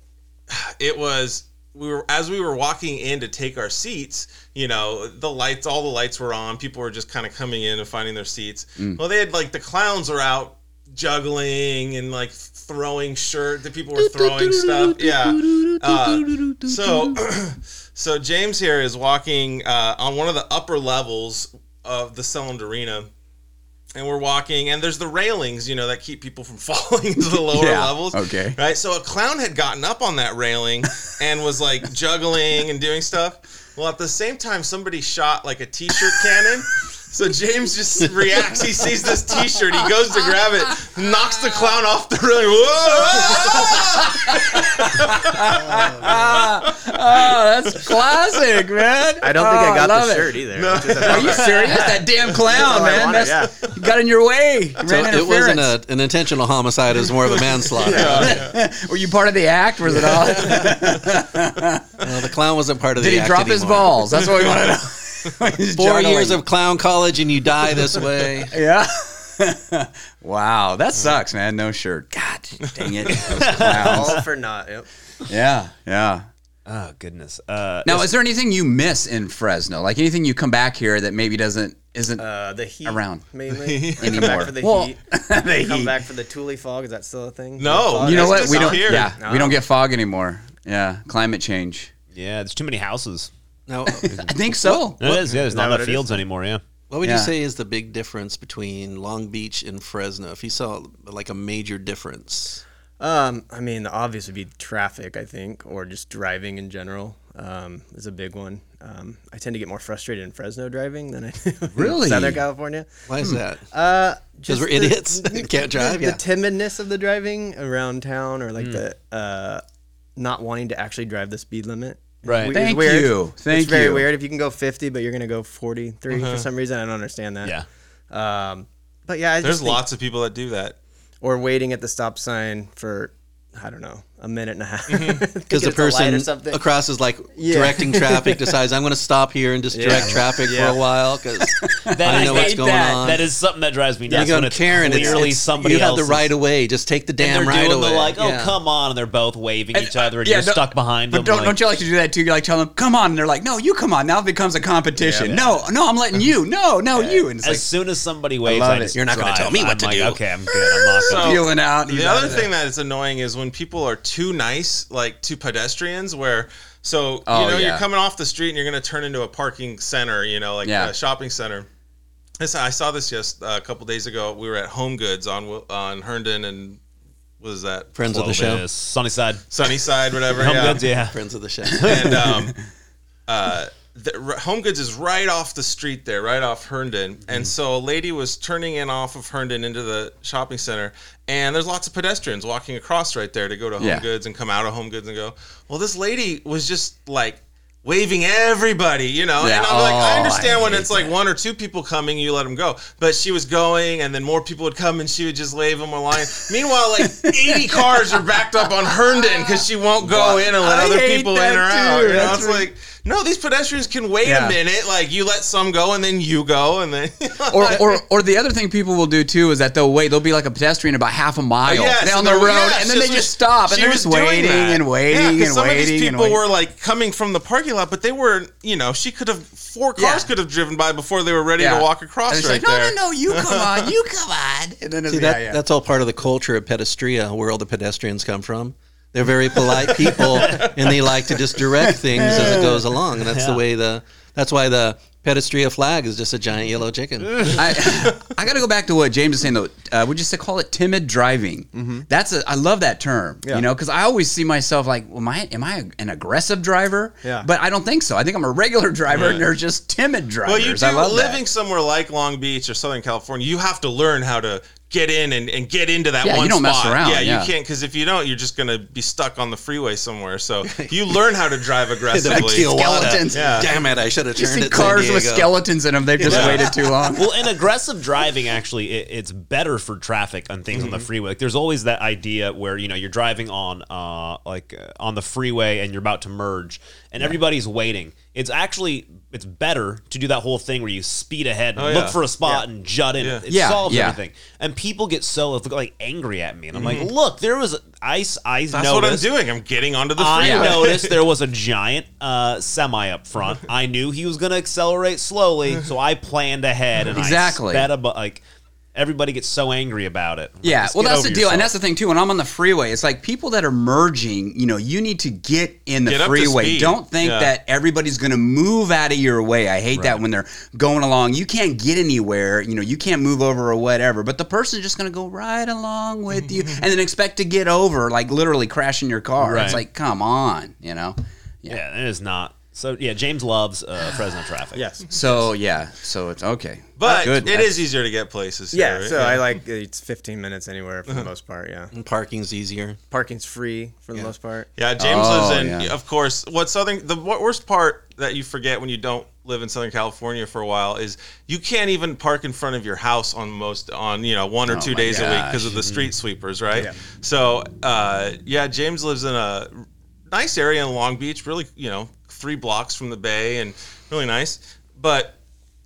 it was we were as we were walking in to take our seats. You know, the lights, all the lights were on. People were just kind of coming in and finding their seats. Well, they had like the clowns are out juggling and like throwing shirt. The people were throwing stuff. Yeah. Uh, so so James here is walking uh, on one of the upper levels of the Selland Arena, and we're walking, and there's the railings, you know, that keep people from falling into the lower Yeah, levels. okay. Right. So a clown had gotten up on that railing and was like juggling and doing stuff. Well, at the same time, somebody shot like a t-shirt cannon. So James just reacts. He sees this T-shirt. He goes to grab it, knocks the clown off the railing. Whoa! Oh, that's classic, man. I don't think Oh, I got love the it. shirt either. which is Are you serious? That damn clown, all I man. wanted, That's- You got in your way. You So ran it wasn't interference. a, an intentional homicide; it was more of a manslaughter. Were you part of the act? Was it all? Did Well, the clown wasn't part of the. he act drop his anymore. balls? That's what we want to know. He's Four juggling. years of clown college, and you die this way. Yeah. wow, that sucks, man. No shirt. God, dang it. Those clowns. all for not. Yep. Yeah, yeah. Oh goodness. Uh, Now, is there anything you miss in Fresno? Like anything you come back here that maybe doesn't isn't Uh, the heat Around. mainly. Come anymore? back for the Well, heat. the Come heat. back for the Thule fog. Is that still a thing? No. Fog? You know It's what? We don't. disappeared. Yeah, we No. don't get fog anymore. Yeah, climate change. yeah, there's too many houses. Now, I think so. It is. Yeah, there's not Now enough it is. fields anymore. Yeah. what would Yeah. you say is the big difference between Long Beach and Fresno? If you saw like a major difference, Um, I mean, the obvious would be traffic, I think, or just driving in general um, is a big one. Um, I tend to get more frustrated in Fresno driving than I do in Really? Southern California. why is that? Uh, Because just we're the- idiots and can't drive. the Yeah. timidness of the driving around town, or like the uh, not wanting to actually drive the speed limit. Right. It's Thank you. Thank it's very you. weird if you can go 50, but you're gonna go 43 Uh-huh. for some reason. I don't understand that. Yeah. Yeah. Um, but yeah, I There's just think- lots of people that do that. or waiting at the stop sign for I don't know a minute and a half Mm-hmm. Because because the person or something. across is like directing traffic, decides I'm going to stop here and just direct traffic Yeah. for a while because I know what's hate going that. on. That is something that drives me you nuts. go, when it's Karen, it's, clearly it's- somebody you have else's. the right of way. Just take the They're damn right doing away. the like, oh Yeah. come on, and they're both waving each other, and Yeah, you're no- stuck behind But them. don't, like- don't you like to do that too? You like tell them, come on. And they're like, no, you come on. Now it becomes a competition. No, no, I'm letting you. No, no, you. And it's as like soon as somebody waves, love I it. just You're not gonna drive. tell me what I'm to like, do. Okay, I'm good. I'm not gonna. So- peeling out. He's Oh, The out other of there. thing that is annoying is when people are too nice, like to pedestrians, where so Oh, you know yeah. you're coming off the street and you're going to turn into a parking center, you know, like Yeah. a shopping center. This I saw this just uh, a couple days ago. We were at Home Goods on Wil- on Herndon and what is that Friends of the Little bit show. of Sunnyside. Sunnyside, whatever. Home yeah. goods, yeah. Friends of the show. and um, uh, the, r- Home Goods is right off the street there, right off Herndon. Mm-hmm. And so a lady was turning in off of Herndon into the shopping center, and there's lots of pedestrians walking across right there to go to Home Yeah. Goods and come out of Home Goods and go. Well, this lady was just like. Waving everybody, you know, Yeah. and I'm like, Oh, I I understand when hate it's like one or two people coming, you let them go. But she was going, and then more people would come, and she would just wave them a line. Meanwhile, like 80 cars are backed up on Herndon because she won't go in and let I other hate people that in or out. too. You know, That's it's ri- like no, these pedestrians can wait Yeah. a minute. Like you let some go and then you go and then Or, or, or the other thing people will do too is that they'll wait. They'll be like a pedestrian about half a mile Yes, down and the they're- road, yes, and then they she just was- stop and she they're was just doing waiting that. and waiting Yeah, 'cause and some of these waiting and people waiting. were like coming from the parking lot, but they were, you know, she could have four cars Yeah. could have driven by before they were ready Yeah. to walk across And it's right like, there. No, no, no! You come on, you come on! And then it's, See, yeah, that, yeah. that's all part of the culture of pedestria, where all the pedestrians come from. They're very polite people, and they like to just direct things as it goes along. And that's the way the. That's why the pedestria flag is just a giant yellow chicken. I, I got to go back to what James is saying though. Uh, we just call it timid driving. Mm-hmm. That's a I love that term. You know, because I always see myself like, well, am I am I an aggressive driver? Yeah. But I don't think so. I think I'm a regular driver, and they're just timid drivers. Well, you do I love that. living somewhere like Long Beach or Southern California, you have to learn how to get in and, and get into that Yeah, you one don't mess spot. around, yeah, yeah. you can't because if you don't, you're just gonna be stuck on the freeway somewhere. So you learn how to drive aggressively. Skeletons. Yeah. Damn it! I should have You turned see at San cars with Diego. skeletons in them. They've just waited too long. well, and aggressive driving actually it, it's better for traffic on things on the Mm-hmm. freeway. Like, there's always that idea where you know you're driving on uh like uh, on the freeway and you're about to merge and everybody's waiting. It's actually it's better to do that whole thing where you speed ahead, and Oh, look yeah. for a spot, and jut in. Yeah. It Yeah, solves yeah. everything. And people get so like angry at me, and I'm like, look, there was ice. I Mm-hmm. That's noticed, what I'm doing. I'm getting onto the freeway. I noticed there was a giant uh, semi up front. I knew he was going to accelerate slowly, so I planned ahead and Exactly. I sped abo- like everybody gets so angry about it. Like, Yeah, just well, get that's over the deal, and that's yourself. the thing too. When I'm on the freeway, it's like people that are merging. You know, you need to get in the Get up to freeway. speed. Don't think Yeah. that everybody's going to move out of your way. I hate that when they're going along, you can't get anywhere. You know, you can't move over or whatever. But the person's just going to go right along with you, and then expect to get over, like literally crashing your car. It's Right. like, come on, you know. Yeah. yeah, it is not. So yeah, James loves uh, Fresno traffic. Yes. So yeah, so it's okay. But Good. it is easier to get places. here, Yeah. right? So I like it's 15 minutes anywhere for the Uh-huh. most part. Yeah. And parking's easier. Parking's free for the most part. Yeah, James Oh, lives in, yeah. of course. What southern the wor- worst part that you forget when you don't live in Southern California for a while is you can't even park in front of your house on most on you know one or two Oh my days a week gosh. Mm-hmm. because of the street sweepers, right? So uh, yeah, James lives in a nice area in Long Beach, really you know three blocks from the bay and really nice, but